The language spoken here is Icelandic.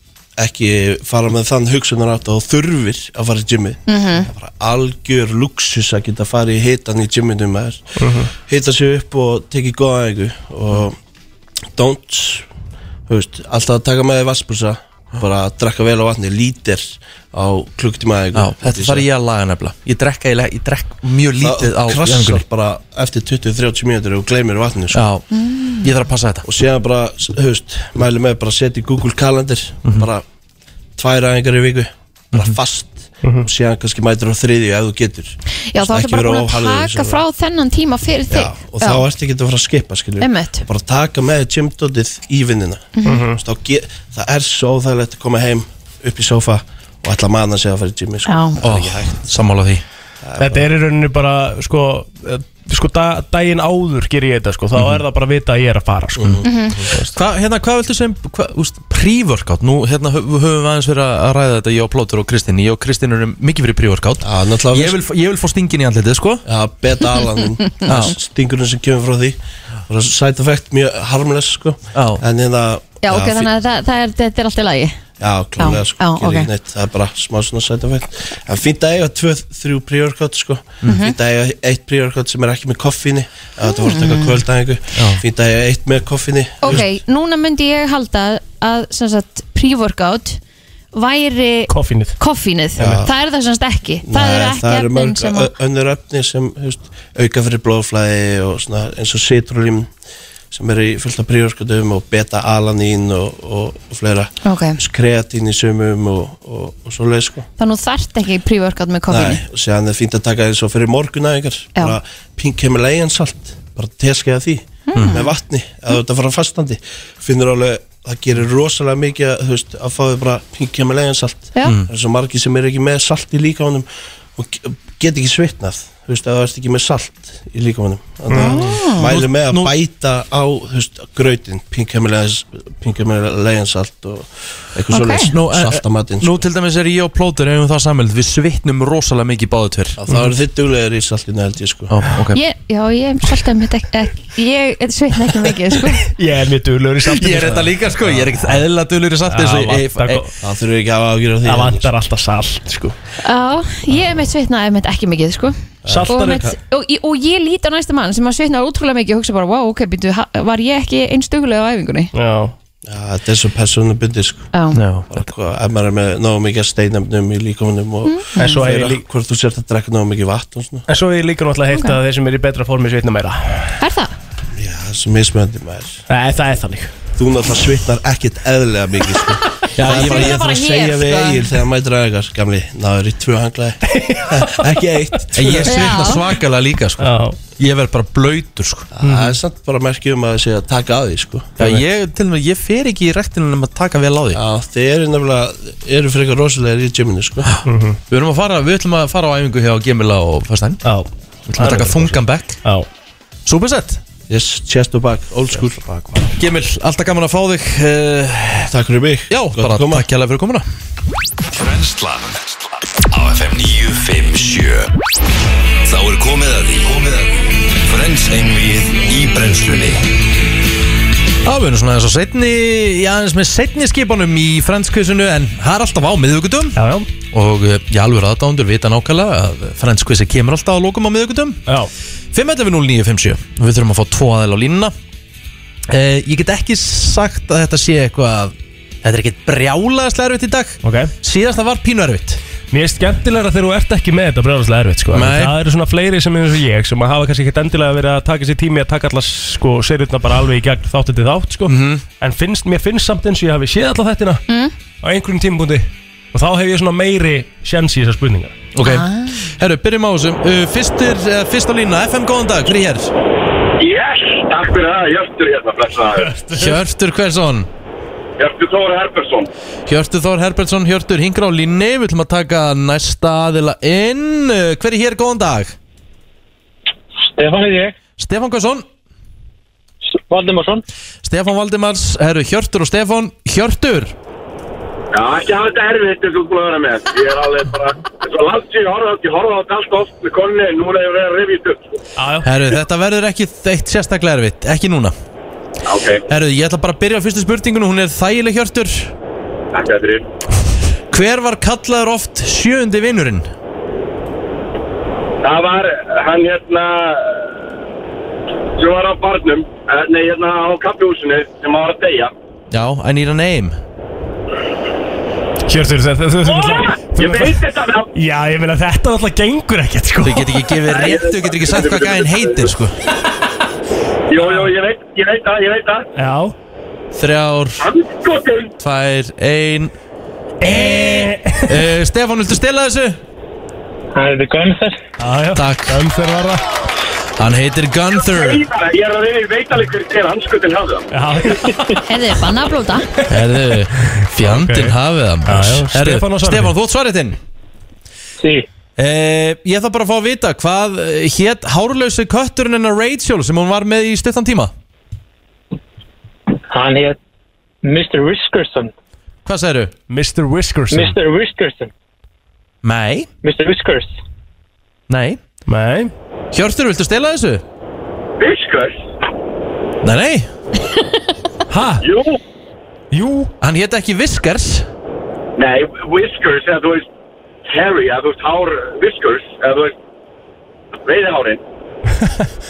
Ekki fara með þann hugsunar átt og þurfir að fara í Jimmy Það er bara algjör luxus að geta fara í hitan í Jimminu maður Mhm. Hita sig upp og tekið góða einhver Og don't þú veist, Alltaf að taka með því vassbúsa Bara að drekka vel á vatni Lítir á klukktíma eða Já, eitthvað. þetta þarf ég að laga nefnilega Ég drekka, ég, ég drekk mjög lítið á Það krassar æfingunni. bara eftir 20-30 mínútur og gleymir vatninu sko. Já, ég þarf að passa þetta og síðan bara, höfst, mælu með bara setja í Google kalender Mhm. bara tvær aðingar í viku bara fast Mhm. og síðan kannski mætir á þriðju ef þú getur Já, þá Ekki ertu bara vera búin að of harður í taka þessu. frá þennan tíma fyrir Já, þig og þá ertu ekki að fara að skipa skilju Einmitt. Mhm. bara taka með gymdótið í vinnina mm -hmm. það er svo óþægilegt að koma heim upp í sófa og ætla að manna sig að fara í gymmi sko. Já. það er ekki hægt Sammála því Þetta er í rauninni bara, sko, eh, sko da, daginn áður ger ég þetta, sko, þá er það bara að vita að ég er að fara, sko. Mhm. Mhm. Hva, hérna, hvað viltu sem, hva, úst, pre-workout Nú, hérna, hö- höfum við aðeins verið að ræða þetta Ég og Plótur og Kristinn, ég og Kristinn erum mikið fyrir pre-workout Já, náttúrulega- ég, vil, fá- ég vil fá stingin í andlitið, sko Já, beta alanum Stingurinn sem kemur frá því Það er side effect, mjög harmless sko Já. En hérna Já, ok, fí- þannig að það- það er- þetta er allt í lagi Já, klálega Já, sko, já, já, ok. neitt, það er bara smá svona side effect En fínt að eiga tvö, þrjú pre-workout sko Fínt að eiga eitt pre-workout sem er ekki með koffinni Það voru að taka kvöldæðingu Fínt að eiga eitt með koffinni Ok, núna myndi ég halda að sem sagt pre-workout væri Koffinnið. koffínið Það er það sem sagt ekki Það eru ekki það eru efnin mörg sem að ö- önnur öfni sem hefst, auka fyrir blóðflæði og svona eins og sitrulím sem eru í fullt af príorskatum og beta-alanín og, og, og fleira Ok. kreatín í sumum og, og, og svo leið sko Þannig þú þarft ekki pre-workout með koffíni Nei, og séðan er fínt að taka eins og fyrir morguna ykkar Já. bara pink himalayan salt bara teskeiða því Mm. með vatni eða þú ert að fara fastandi finnur alveg það gerir rosalega mikið að, þú veist, að fá þau bara pink himalayan salt Já. Mm. það er svo margi sem er ekki með salt í líkamanum og ge- get ekki svitnað þú veist að það ert ekki með salt í líkamanum þannig að Ah. mælu með að Nú- bæta á þú veist, grautin pink himalayan, pink himalayan salt og Ok. eitthvað okay. Nú, svoleiðis eh, saltamatinn Nú til dæmis er ég og Plótur eigum það samveld Við svitnum rosalega mikið báðu tver Já, Það eru þitt duglegir í saltinu held ég sko Ó, ok Ég, já, ég svolítið mitt ekki, ekki Ég sveitna ekki mikið, sko Ég er mjög duglur í saltinu. Ég er þetta líka sko, ég er ekkert eðla dölur í satt Já, eins og ég- vantar ég- gott. Það þurfum við ekki að hafa ágjur á því Það vantar alltaf salt, sko. Já, ég mitt sveitnaði mitt ekki mikið, sko og, Saltari. mitt, og, ég- og ég lít á næsta mann sem að sveitnaði ótrúlega mikið og hugsa bara, wow, ok, býtu, var ég ekki einstögulega á æfingunni? Já. Já, þetta er svo persónubundir sko Já, Já, Bara hvað, Ef maður er með náðu mikið steinefnum í líkamunum og En svo er ég þeirra, líka, hvort þú sért að drekka náðu mikið vatn og svona en svo er ég líka náttúrulega heilt að þeir sem er í betra formi svitna meira. er það? Já, það er svo mismöndi maður Nei, það er þannig. Þú náttúrulega svitnar ekkert eðlega mikið sko Já, Það ég var er ég bara þarf að hér, segja við sko. Egil þegar hann mætir að ykkar, gamli, náður í tvö hanglaði Ekki eitt, En tvö ég svitna Já. svakalega líka sko. Já, Ég verð bara blöytur sko. Það er samt bara merkið um að það sé að taka að því, sko Já, ég, til og með, ég fer ekki í rektinu nema að taka vel á því Já, þið eru nefnilega, eru frekar rosalegir í gyminu, sko Við, erum að fara, við ætlum að fara á æfingu hjá Gemila og Fastæn já Við ætlum að taka þungan bekk Já, Súpersett Yes, chest og back, old school Gemil, alltaf gaman að fá þig uh, Takk fyrir mig Já, Gott bara að koma. takk hérlega fyrir komuna Brenslan Á FM 957 Þá er komið að því Komið að því Frens einvið í brennslunni Já, við erum svona þess að setni Já, eins með setni skipanum í franskvísinu En það er alltaf á miðvíkutum já, já, Og eh, í alveg aðdándur vita nákvæmlega að franskvísi kemur alltaf á lókum á miðvíkutum já. 5.11.09.57 Við þurfum að fá tvo aðeil á línuna eh, Ég get ekki sagt að þetta sé eitthvað Þetta er ekkit brjálaðast erfitt í dag ok Síðast það var pínu erfitt Mér er skemmtilega þegar þú ert ekki með þetta brjóðslega erfitt sko. Nei. Það eru svona fleiri sem er eins og ég sem að hafa kannski ekkert endilega verið að taka sér tími að taka allar sko, seriutna bara alveg í gegn þáttu til þátt sko. En finnst, mér finnst samt eins og ég hafi séð allar þettina mm. á einhverjum tímabundi og þá hef ég svona meiri sjans í þessar spurningar Ok, herru, byrjum á þessum uh, Fyrstir, uh, fyrsta lína, FM góðan dag, hver er hér? Yes, takk fyrir það, Hjörtur hérna, blessaður. Hjörtur Hversson Hjörtur Þóri Herbersson. Hjörtur Þór Herbertsson, Hjörtur hingra á línni Við ætlum að taka næsta aðila inn Uh, Hver er hér, góðan dag? Stefán heiti ég, Stefán Hversson, Valdimarsson Stefán Valdimars Herru, Hjörtur og Stefán, Hjörtur Já, ekki hafa þetta erfitt eins og þú búið að vera með. Ég er alveg bara, eins og langt sér, ég horfa á þetta, ég horfa á þetta allt oft með konni, en núna hefur verið að rifja þetta upp. sko. Já, já, Herru, þetta verður ekki eitt sérstaklega erfitt Ekki núna Já, Ok, Herru, ég ætla bara að byrja á fyrstu spurningunum Hún er þægileg Hjörtur þetta er þrjum. Hver var kallaður oft sjöundi vinurinn? Það var hann hérna, sem var á barnum, eh, nei, hérna á kaffihúsinu, sem var að deyja. Já, I need a name Hjörtur, það, það, það, Ég það, veit þetta með hann. Já, ég vil að þetta alltaf gengur ekkert sko. Þú getur ekki gefið réttu, getur ekki sagt hvað gæðin heitir sko Jú, jú, ég veit, ég veit það, ég veit það. Já Þrjár, Andskotin. tvær, ein e uh, Stefán, viltu stila þessu? Það er Gunnþess Já, já Takk. Ömþur var það Hann heitir Gunther Ég er að reyna, ég veit alveg hver hver andskotin hafði það. Já, já Herðu, banna að blóta Herðu, fjandinn Ok. hafið það Já, já, maður. Herðu, Stefán á svarið. Stefán, þú átt svarið þinn Sí Uh, ég þarf bara að fá að vita hvað hétt hárlausi kötturinn hennar Rachel sem hún var með í stuttan tíma Hann heit Mr. Whiskerson Hvað segirðu? Mr. Whiskerson Mr. Whiskerson Nei, Mr. Whiskers nei Nei Hjörtur, viltu stela þessu? Fiskars? Nei, nei, Ha? Jú. Jú hann hétt ekki Viskers Nei, Whiskers, eða þú veist, Harry, eða þú veist, hár Whiskers, eða þú veist, veiðhárin.